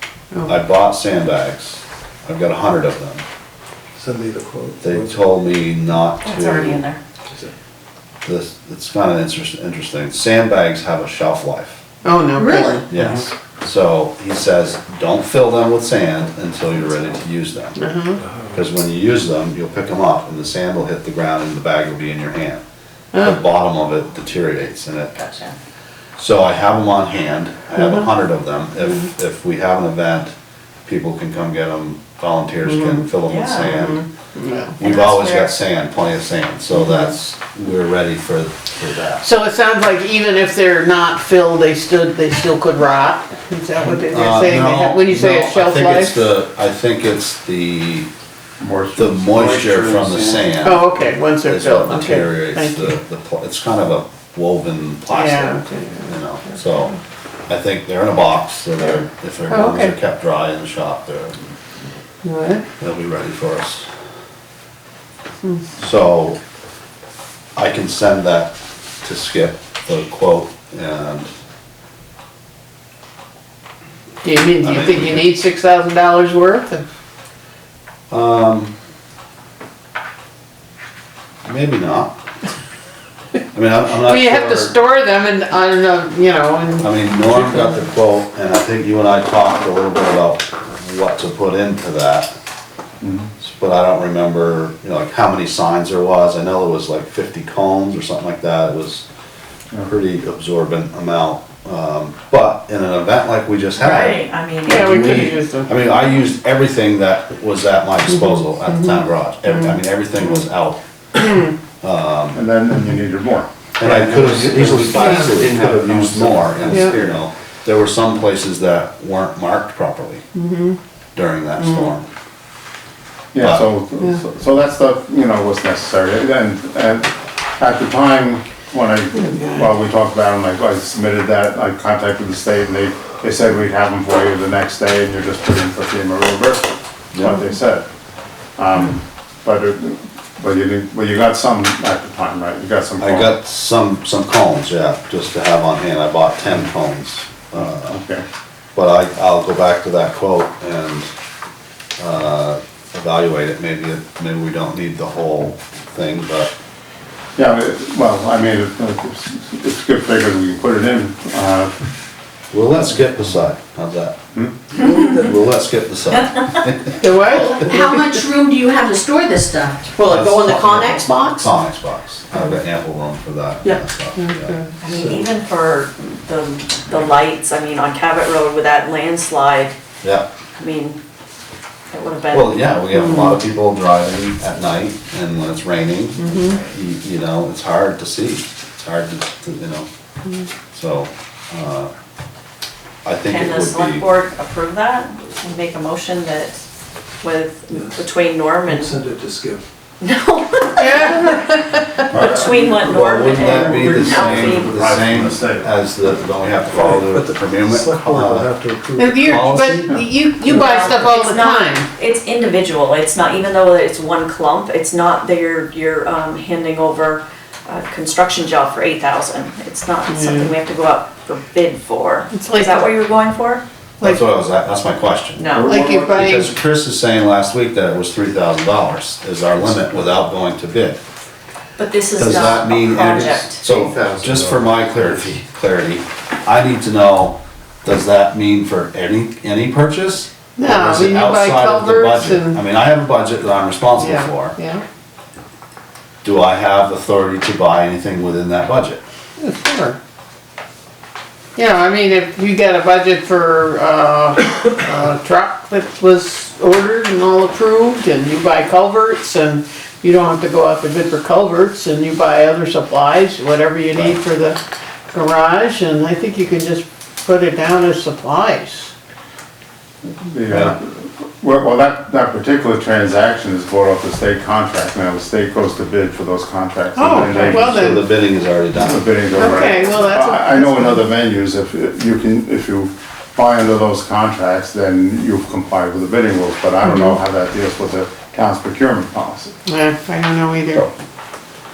I bought sandbags, I've got a hundred of them. Send me the quote. They told me not to. It's already in there. This, it's kind of interesting, interesting. Sandbags have a shelf life. Oh, no. Really? Yes. So he says, don't fill them with sand until you're ready to use them. Because when you use them, you'll pick them up and the sand will hit the ground and the bag will be in your hand. The bottom of it deteriorates and it, Gotcha. so I have them on hand. I have a hundred of them. If, if we have an event, people can come get them, volunteers can fill them with Yeah. sand. No. And We've that's always where- got sand, plenty of sand, so that's, we're ready for, for that. So it sounds like even if they're not filled, they stood, they still could rot? Is that what they're Uh, saying? They have- When you say no, a shelf I think it's life? the, I think it's the, Moisture. the moisture from the sand Oh, okay, once they're is what filled, okay, deteriorates thank the, you. the, pl- it's kind of a woven Yeah, plastic, okay. you know, so. I think they're in a box, so they're, if their Oh, gums are okay. kept dry in the shop, they're, Alright. they'll be ready for us. Hmm. So, I can send that to Skip, the quote, and Do you mean, do I you mean, think we you could- need six thousand dollars worth? Um, maybe not. I mean, I'm, I'm not sure. Well, you have to store them and, I don't know, you know, and, I mean, Norm got the quote, and I think you and I talked a little bit about what to put into that. But I don't remember, you know, like how many signs there was. I know it was like fifty cones or something like that. It was a pretty absorbent amount. Um, but in an event like we just had, Right, I mean, yeah, we we- could have used them. I mean, I used everything that was at my disposal at the town garage. Every- I mean, everything was out. And then, and you needed more. And I could have easily possibly Didn't have could have used more, and, Yeah. you know, there were some places that weren't marked properly during that storm. Yeah, so, so- so that stuff, you know, was necessary. And, and at the time, when I, well, we talked about it, and I I submitted that, I contacted the state, and they, they said we'd have them for you the next day, and you're just putting for FEMA reimbursement, is what they said. Um, but, it- but you didn't, well, you got some at the time, right? You got some. I got some, some cones, yeah, just to have on hand, I bought ten cones. uh, Okay, But I, I'll go back to that quote and, uh, evaluate it, maybe, it- maybe we don't need the whole thing, but, yeah, it- well, I mean, it- it's, it's good figure, we can put it in, uh, we'll let Skip decide, how's that? Hmm? We'll let Skip decide. The what? How much room do you have to store this stuff? Will it go in the Connex box? Conex box, I've got ample room for that. kind of Yeah. stuff, Yeah. I mean, even for the, the lights, I mean, on Cabot Road with that landslide, Yeah. I mean, it would have been. Well, yeah, we have a lot of people driving at night and when it's raining, you, you know, it's hard to see. It's hard to, to, you know, so, uh, I think Can it the would select be. board approve that and make a motion that with, between Norm and, Send it to Skip. no, between what Well, Norm wouldn't that be the and same, Alfie? the same as the, don't we have to follow the procurement? Select board will uh, have to approve. But it. you, but Policy? you, you buy stuff all It's the not- time. It's individual, it's not, even though it's one clump, it's not that you're, you're um, handing over a construction job for eight thousand. It's not something we have to go out for bid for. Is It's like- that what you were going for? That's what I was, at- that's my question. No. Like you buy, Because Chris is saying last week that it was three thousand dollars is our limit without going to bid. But this Does is that not mean, a it is- project. so, just for my clarity, clarity, I need to know, does that mean for any, any purchase? Or No, is it you buy outside of the culverts budget? and- I mean, I have a budget that I'm responsible yeah, for. yeah, Do I have authority to buy anything within that budget? sure. Yeah, I mean, if you got a budget for, uh, a truck that was ordered and all approved, and you buy culverts, and you don't have to go out to bid for culverts, and you buy other supplies, whatever you need for the garage, and I think you can just put it down as supplies. the, uh, Well, well, that, that particular transaction is bought off the state contract, now the state goes to bid for those contracts. and Oh, then they- well So then- the bidding is already The done. bidding's over. Okay, well, that's a- I I know in other venues, if you can, if you buy under those contracts, then you've complied with the bidding rules, but I don't know Mm-hmm. how that deals with the town's procurement policy. Yeah, I don't know either.